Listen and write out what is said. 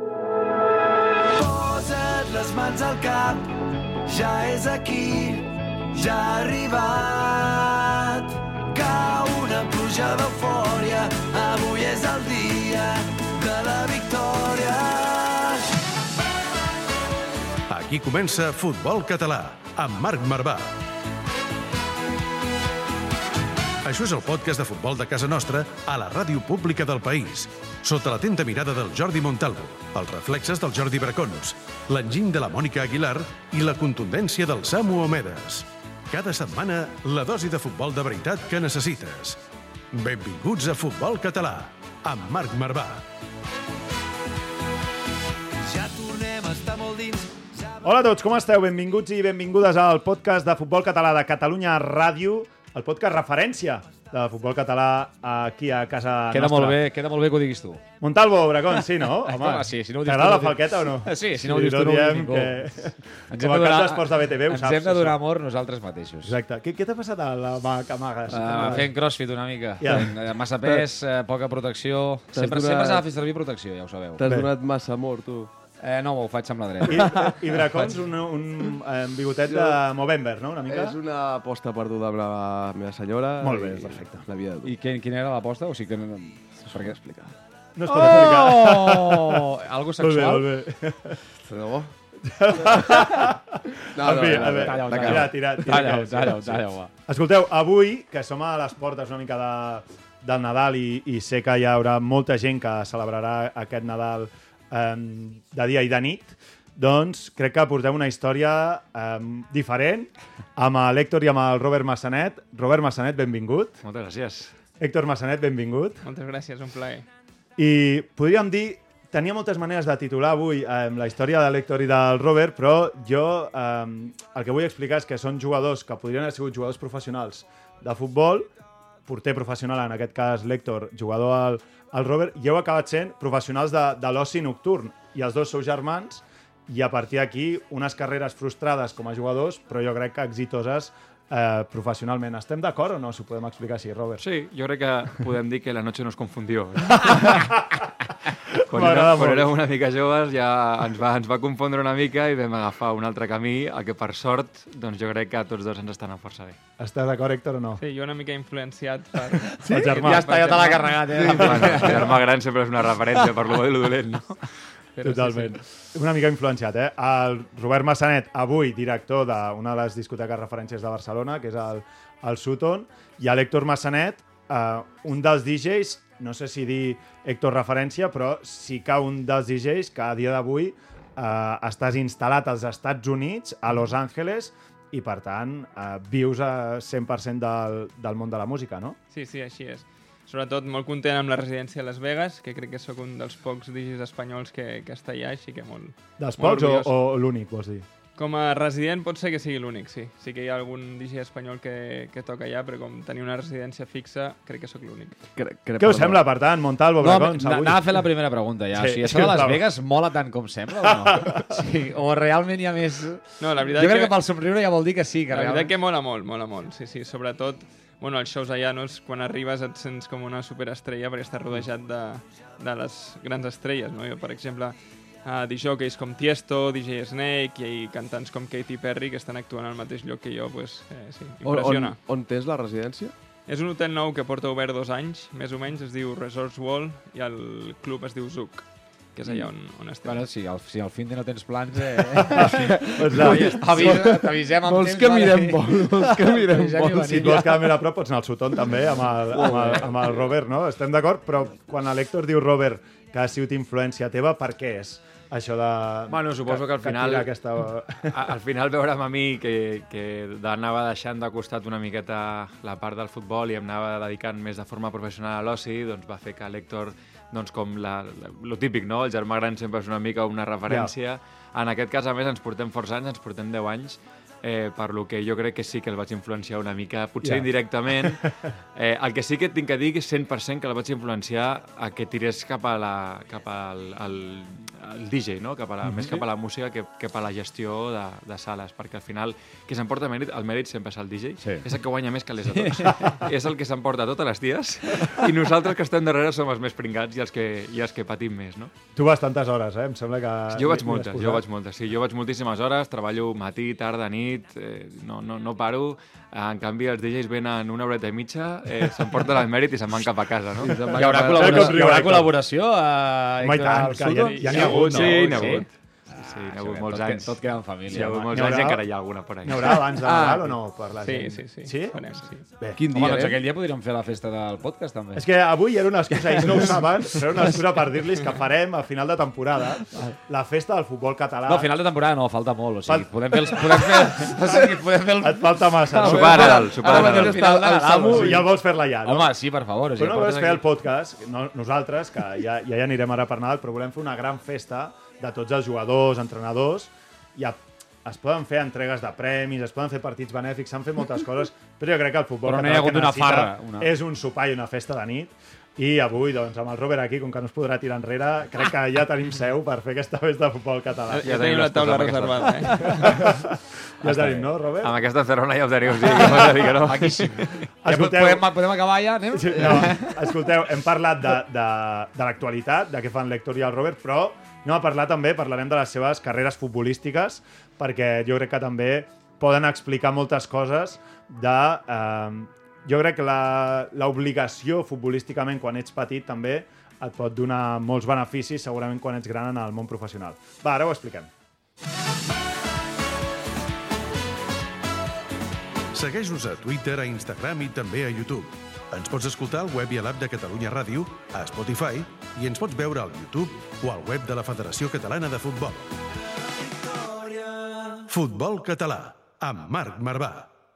Posa't les mans al cap, ja és aquí, ja ha arribat. Cau una pluja d'eufòria, avui és el dia de la victòria. Aquí comença Futbol Català, amb Marc Marvà. Això és el podcast de futbol de casa nostra a la ràdio pública del país, sota l'atenta mirada del Jordi Montalvo, els reflexes del Jordi Bracons, l'enginy de la Mònica Aguilar i la contundència del Samu Omedes. Cada setmana, la dosi de futbol de veritat que necessites. Benvinguts a Futbol Català, amb Marc Marvà. Ja tornem a estar molt dins. Ja... Hola a tots, com esteu? Benvinguts i benvingudes al podcast de futbol català de Catalunya Ràdio, el podcast referència de futbol català aquí a casa Queda nostra. molt, bé, queda molt bé que ho diguis tu. Montalvo, Bracón, sí, no? Home, sí, si no ho dius T'agrada la tu, no ho dic. falqueta o no? Sí, si no ho dius tu, no ho diu diem ningú. que... Com a cas d'esports de BTV, ho ens saps. hem de donar això. amor nosaltres mateixos. Exacte. Què, què t'ha passat a la mà que amagues? Uh, fent crossfit una mica. Ja. Yeah. Massa pes, uh, poca protecció... Sempre donat- sempre s'ha de fer servir protecció, ja ho sabeu. T'has Bé. donat massa amor, tu. Eh, no, ho faig amb la dreta. I, I Bracons, un, un, un bigotet de Movember, no? Una mica? És una aposta perduda amb la meva senyora. Molt bé, i perfecte. La vida de tu. I quin, quina era l'aposta? O sigui que... no- Perquè... No es pot explicar. Oh! Molt bé, Algo sexual? molt bé. I... De debò? no, En fi, a veure, Talla-ho, de cara. tira, tira, tira. Talla-ho, talla-ho, talla-ho. va. Escolteu, avui, que som a les portes una mica de, del Nadal i, i sé que hi haurà molta gent que celebrarà aquest Nadal eh, de dia i de nit, doncs crec que portem una història eh, diferent amb l'Hèctor i amb el Robert Massanet. Robert Massanet, benvingut. Moltes gràcies. Héctor Massanet, benvingut. Moltes gràcies, un plaer. I podríem dir, tenia moltes maneres de titular avui eh, la història de l'Hector i del Robert, però jo eh, el que vull explicar és que són jugadors que podrien haver sigut jugadors professionals de futbol, porter professional, en aquest cas l'Hector, jugador al, al Robert, i heu acabat sent professionals de, de l'oci nocturn, i els dos sou germans, i a partir d'aquí unes carreres frustrades com a jugadors, però jo crec que exitoses eh, professionalment. Estem d'acord o no? S'ho podem explicar així, Robert? Sí, jo crec que podem dir que la noche nos confundió. eh? quan, M'agrada era, quan molt. érem una mica joves ja ens va, ens va confondre una mica i vam agafar un altre camí, el que per sort doncs jo crec que a tots dos ens estan anant força bé. Estàs d'acord, Héctor, o no? Sí, jo una mica influenciat per... Sí? El germà. Ja està, ja te l'ha carregat, eh? Bueno, el germà gran sempre és una referència per lo bo i lo dolent, no? Però Totalment. Una mica influenciat, eh? El Robert Massanet, avui director d'una de les discoteques referències de Barcelona, que és el, el Sutton, i a l'Hèctor Massanet, eh, un dels DJs, no sé si dir Héctor referència, però sí que un dels DJs que a dia d'avui eh, estàs instal·lat als Estats Units, a Los Angeles, i per tant eh, vius a 100% del, del món de la música, no? Sí, sí, així és. Sobretot molt content amb la residència a Las Vegas, que crec que sóc un dels pocs digis espanyols que, que està allà, així que molt... Dels molt pocs o, orgullós. o l'únic, vols dir? Com a resident pot ser que sigui l'únic, sí. Sí que hi ha algun digi espanyol que, que toca allà, però com tenir una residència fixa, crec que sóc l'únic. Cre cre Què us sembla, per tant, Montalvo, No, Bracons, na- avui? anava a fer la primera pregunta ja. Sí, Sí, sí, o sigui, això de Las estava. Vegas mola tant com sembla o no? sí, o realment hi ha més... No, la veritat jo crec que... que pel somriure ja vol dir que sí, que La realment... veritat que mola molt, mola molt, sí, sí, sobretot bueno, els shows allà, no? És quan arribes et sents com una superestrella perquè estàs rodejat de, de les grans estrelles, no? Jo, per exemple, a DJs com Tiesto, DJ Snake i, cantants com Katy Perry que estan actuant al mateix lloc que jo, pues, eh, On, sí, on, impressiona. on tens la residència? És un hotel nou que porta obert dos anys, més o menys, es diu Resorts Wall i el club es diu Zouk, que és allà on, on estem. Bueno, si al, si al fin de no tens plans, eh... Doncs la- Avisa, t'avisem amb Vols temps, que vale? mirem molt, vols que mirem Avisem i molt. Si venim. et vols quedar més a prop, pots anar al Sutton també, amb el, amb el, amb el Robert, no? Estem d'acord, però quan l'Hèctor diu, Robert, que ha sigut influència teva, per què és això de... Bueno, suposo que al final- tira Aquesta... A- Al final veure'm a mi que, que anava deixant de costat una miqueta la part del futbol i em anava dedicant més de forma professional a l'oci, doncs va fer que l'Hèctor, doncs com la, la, lo típic, no? El germà gran sempre és una mica una referència. En aquest cas, a més, ens portem força anys, ens portem 10 anys, eh, per lo que jo crec que sí que el vaig influenciar una mica, Ja. potser yeah. indirectament. Eh, el que sí que tinc que dir que 100% que el vaig influenciar a que tirés cap, a la, cap al, al, al DJ, no? cap a la, més Mhm. cap a la música que, que per la gestió de, de sales, perquè al final qui s'emporta mèrit, el mèrit sempre és el DJ, Sí. és el que guanya més calés a tots. és el que s'emporta totes les dies i nosaltres que estem darrere som els més pringats i els que, i els que patim més, no? Tu vas tantes hores, eh? Em sembla que... Jo m'hi- m'hi vaig has moltes, jo posat. vaig moltes, sí, jo vaig moltíssimes hores, treballo matí, tarda, nit, eh, no, no, no paro, Eh, en canvi els DJs venen una horeta i mitja, eh, s'emporten el mèrit i se'n van cap a casa, no? Hi haurà com col·laboració, hi riu, haurà Héctor. col·laboració a Home, i tant, al que Sudo? ja- ja n'hi ha hagut, Sí, no? n'hi ha Sí. hagut. Sí, sí, n'hi ha hagut molts tot, anys. Que, tot queda en Sí, família. Hi ha hagut home. molts N'hi anys i haurà- encara hi ha alguna per N'hi aquí. haurà abans de Nadal o no? Per la Sí, gent? sí, sí. Sí? Farem, sí. Bé. Quin Home, dia, doncs eh? aquell dia podríem fer la festa del podcast, també. És que avui era una excusa, ells no ho saben, però era una excusa per dir-los que farem a final de temporada la festa del futbol català. No, final de temporada no, falta molt. O sigui, Fal- podem fer els... Podem fer, o sigui, podem fer el... Et falta massa. No? Sopar a Nadal, sopar a Ara mateix Nadal. està el, el Samu Sí, i... ja vols fer-la ja, no? Home, sí, per favor. O sigui, Però no vols porten fer el aquí- podcast, no, nosaltres, que ja, ja hi anirem ara per Nadal, però volem fer una gran festa de tots els jugadors, entrenadors, i a, es poden fer entregues de premis, es poden fer partits benèfics, s'han fet moltes coses, però jo crec que el futbol Però no hi ha català hagut que una necessita farra, una. és un sopar i una festa de nit, i avui, doncs, amb el Robert aquí, com que no es podrà tirar enrere, crec que ja tenim seu per fer aquesta festa de futbol català. Ja, ja tenim tenim la les taula coses amb reservada, eh? Ja tenim, no, Robert? Amb aquesta cerona ja ho teniu, sí, que m'has de dir que no. Aquí sí. Ja, podem, podem acabar ja, anem? Sí, No, escolteu, hem parlat de, de, de l'actualitat, de què fan l'Hector i el Robert, però anem a parlar també, parlarem de les seves carreres futbolístiques, perquè jo crec que també poden explicar moltes coses de... Eh, jo crec que la- l'obligació futbolísticament quan ets petit també et pot donar molts beneficis segurament quan ets gran en el món professional. Va, ara ho expliquem. Segueix-nos a Twitter, a Instagram i també a YouTube. Ens pots escoltar al web i a l'app de Catalunya Ràdio, a Spotify, i ens pots veure al YouTube o al web de la Federació Catalana de Futbol. Futbol català, amb Marc Marvà.